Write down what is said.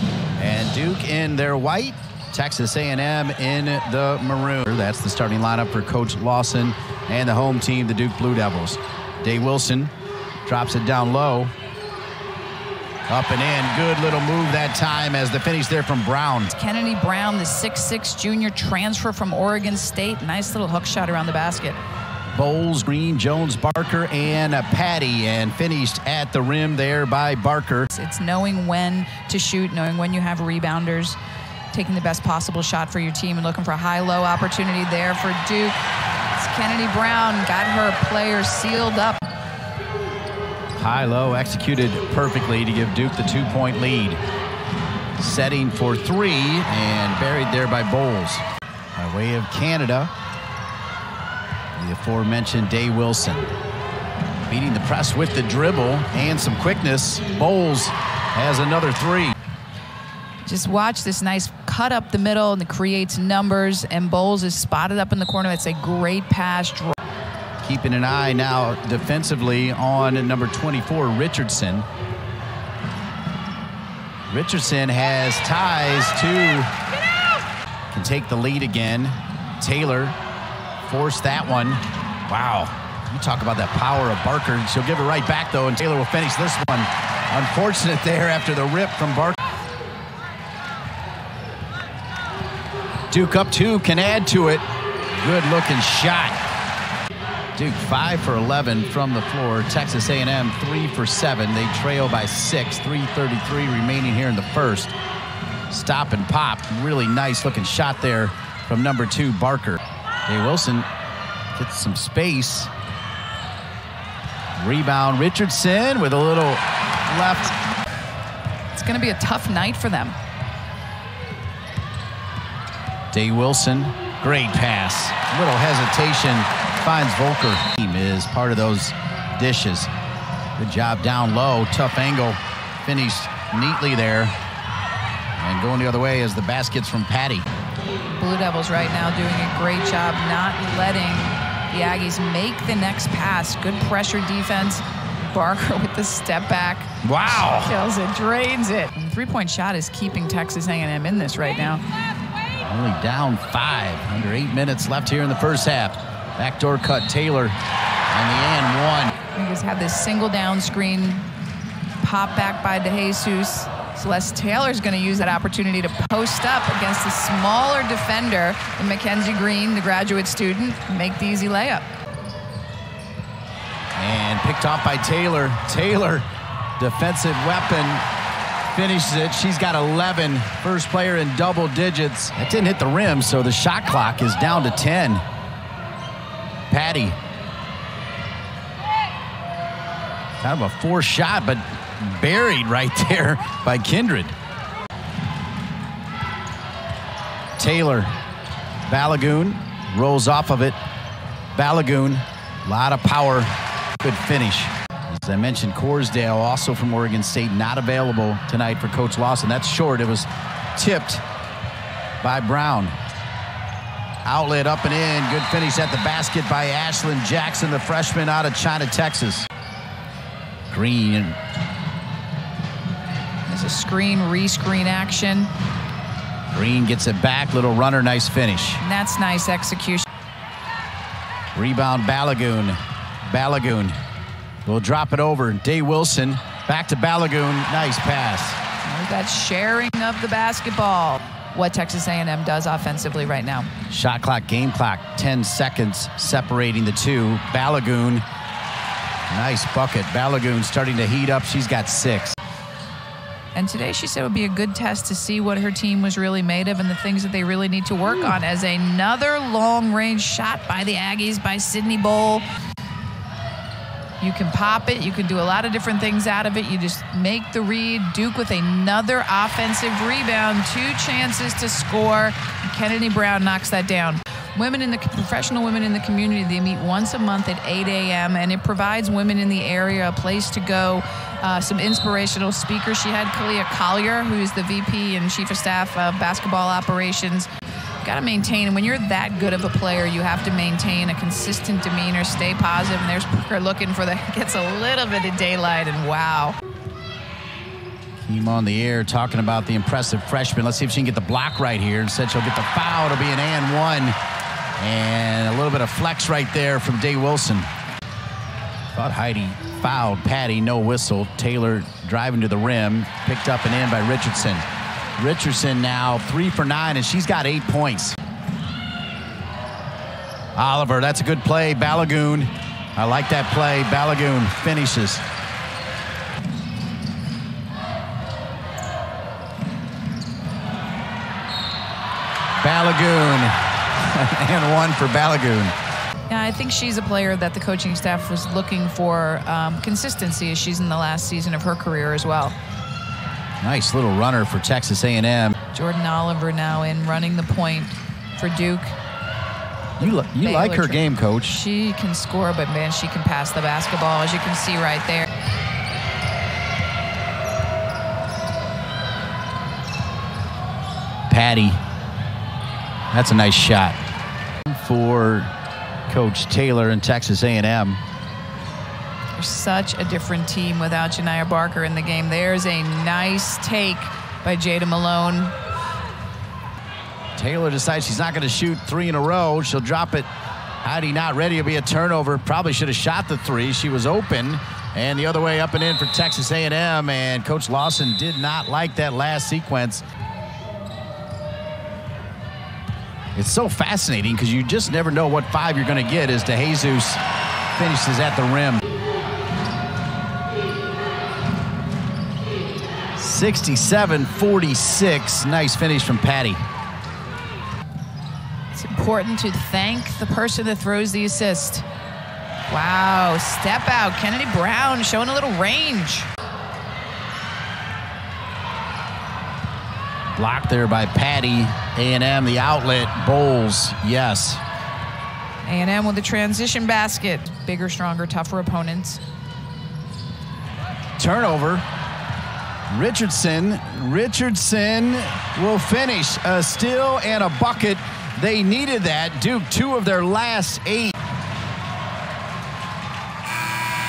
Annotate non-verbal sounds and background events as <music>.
And Duke in their white, Texas A&M in the maroon. That's the starting lineup for Coach Lawson and the home team, the Duke Blue Devils. Day Wilson drops it down low. Up and in. Good little move that time as the finish there from Brown. Kennedy Brown, the 6'6 junior transfer from Oregon State. Nice little hook shot around the basket. Bowles, Green, Jones, Barker, and Patty, and finished at the rim there by Barker. It's knowing when to shoot, knowing when you have rebounders, taking the best possible shot for your team, and looking for a high-low opportunity there for Duke. It's Kennedy Brown got her player sealed up. High low executed perfectly to give Duke the two point lead. Setting for three and buried there by Bowles. By way of Canada, the aforementioned Day Wilson. Beating the press with the dribble and some quickness. Bowles has another three. Just watch this nice cut up the middle and it creates numbers. And Bowles is spotted up in the corner. That's a great pass. Keeping an eye now defensively on number 24, Richardson. Richardson has ties to can take the lead again. Taylor forced that one. Wow. You talk about that power of Barker. She'll give it right back, though, and Taylor will finish this one. Unfortunate there after the rip from Barker. Duke up two, can add to it. Good looking shot. Duke five for 11 from the floor. Texas A&M three for seven. They trail by six. 3:33 remaining here in the first. Stop and pop. Really nice looking shot there from number two Barker. Day Wilson gets some space. Rebound Richardson with a little left. It's going to be a tough night for them. Day Wilson, great pass. Little hesitation finds Volker. Team is part of those dishes. Good job down low, tough angle, finished neatly there. And going the other way is the baskets from Patty. Blue Devils right now doing a great job not letting the Aggies make the next pass. Good pressure defense. Barker <laughs> with the step back. Wow. Kills it, drains it. Three-point shot is keeping Texas A&M in this right now. Only down five. Under eight minutes left here in the first half. Backdoor cut Taylor. And the and one. We just have this single down screen. Pop back by DeJesus. Celeste Taylor's going to use that opportunity to post up against a smaller defender than Mackenzie Green, the graduate student, make the easy layup. And picked off by Taylor. Taylor, defensive weapon, finishes it. She's got 11. First player in double digits. That didn't hit the rim, so the shot clock is down to 10. Patty. Kind of a four shot, but buried right there by Kindred. Taylor. Balogun rolls off of it. Balogun, a lot of power. Good finish. As I mentioned, Corosdale, also from Oregon State, not available tonight for Coach Lawson. That's short. It was tipped by Brown. Outlet up and in. Good finish at the basket by Ashlon Jackson, the freshman out of China, Texas. Green. There's a screen, rescreen action. Green gets it back. Little runner, nice finish. And that's nice execution. Rebound, Balogun. Balogun will drop it over. Day Wilson back to Balogun. Nice pass. That sharing of the basketball. What Texas A&M does offensively right now. Shot clock, game clock, 10 seconds separating the two. Balogun, nice bucket. Balogun starting to heat up. She's got six. And today she said it would be a good test to see what her team was really made of and the things that they really need to work on as another long range shot by the Aggies by Sydney Bowles. You can pop it. You can do a lot of different things out of it. You just make the read. Duke with another offensive rebound. Two chances to score. Kennedy Brown knocks that down. Women in the professional women in the community, they meet once a month at 8 a.m. and it provides women in the area a place to go. Uh, some inspirational speakers. She had Kalia Collier, who's the VP and Chief of Staff of Basketball Operations got to maintain. And when you're that good of a player, you have to maintain a consistent demeanor, stay positive. And there's Booker looking for the <laughs> gets a little bit of daylight, and wow. Team on the air talking about the impressive freshman. Let's see if she can get the block right here. Instead, she'll get the foul. It'll be an and one. And a little bit of flex right there from Day Wilson. Thought Heidi fouled Patty, no whistle. Taylor driving to the rim, picked up and in by Richardson. Richardson now three for nine, and she's got eight points. Oliver, that's a good play. Balogun, I like that play. Balogun finishes. Balogun, <laughs> and one for Balogun. Yeah, I think she's a player that the coaching staff was looking for um, consistency as she's in the last season of her career as well. Nice little runner for Texas A&M. Jordan Oliver now in running the point for Duke. You, li- you Baylor like her game, coach. She can score, but man, she can pass the basketball, as you can see right there. Patty. That's a nice shot for Coach Taylor and Texas A&M. They're such a different team without Janiyah Barker in the game. There's a nice take by Jada Malone. Taylor decides she's not going to shoot three in a row. She'll drop it. Heidi not ready. It'll be a turnover. Probably should have shot the three. She was open. And the other way up and in for Texas A&M. And Coach Lawson did not like that last sequence. It's so fascinating because you just never know what five you're going to get as DeJesus finishes at the rim. 67-46. Nice finish from Patty. It's important to thank the person that throws the assist. Wow, step out. Kennedy Brown showing a little range. Blocked there by Patty. A&M, the outlet. Bowles, yes. A&M with the transition basket. Bigger, stronger, tougher opponents. Turnover. Richardson. Richardson will finish a steal and a bucket. They needed that. Duke, two of their last eight.